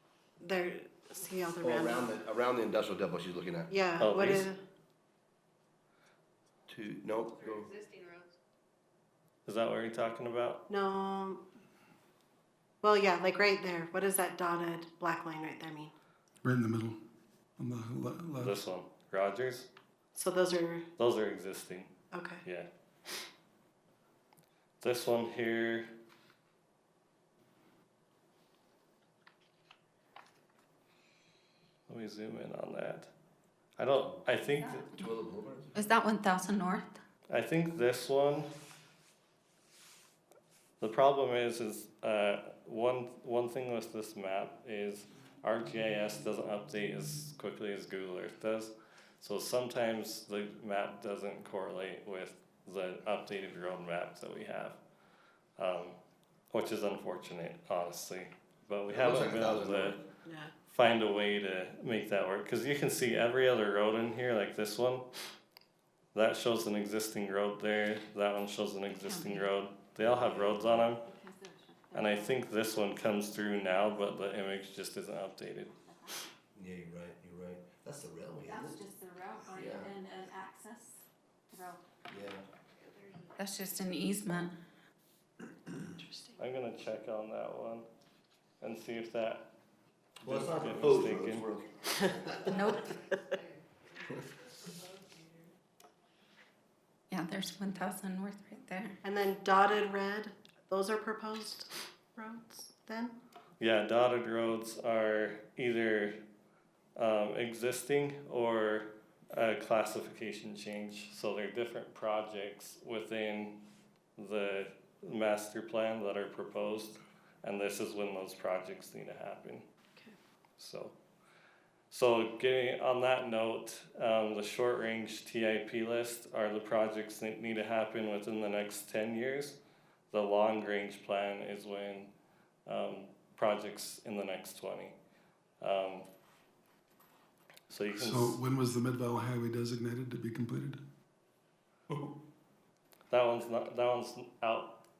there. See all the uh, oh, random. around the, around the industrial depot she's looking at. Yeah. Oh, what these- is? Two, nope, go. Is that what you're talking about? No. Well, yeah, like right there. What does that dotted black line right there mean? Right in the middle, on the Uh-huh. le- left. This one, Rogers? So those are Those are existing, okay. yeah. This one here, let me zoom in on that. I don't, I think, that- Twilla Boulevard? Is that one thousand north? I think this one. The problem is, is uh, one one thing with this map is ArcGIS doesn't update as quickly as Google Earth does, so sometimes the map doesn't correlate with the updated road map that we have, um, which is unfortunate, honestly. But we It haven't looks like a been able thousand to north. Yeah. find a way to make that work because you can see every other road in here like this one that shows an existing road there that one shows an existing road they all have roads on them and i think this one comes through now but the image just isn't updated Yeah, you're right, you're right. That's the railway, isn't it? just the route Yeah. and an access road. Yeah. That's just an easement. Interesting. i'm going to check on that one and see if that Well, it's not Get proposed, road, mistaken. it's road. Nope. Yeah, there's one thousand north right there. And then dotted red. Those are proposed roads then. yeah dotted roads are either um, existing or a classification change so they're different projects within the master plan that are proposed and this is when those projects need to happen Okay. so so getting on that note um, the short range tip list are the projects that need to happen within the next 10 years the long range plan is when um, projects in the next 20 um, so you can So s- when was the Mid Valley Highway designated to be completed? That one's not. That one's out.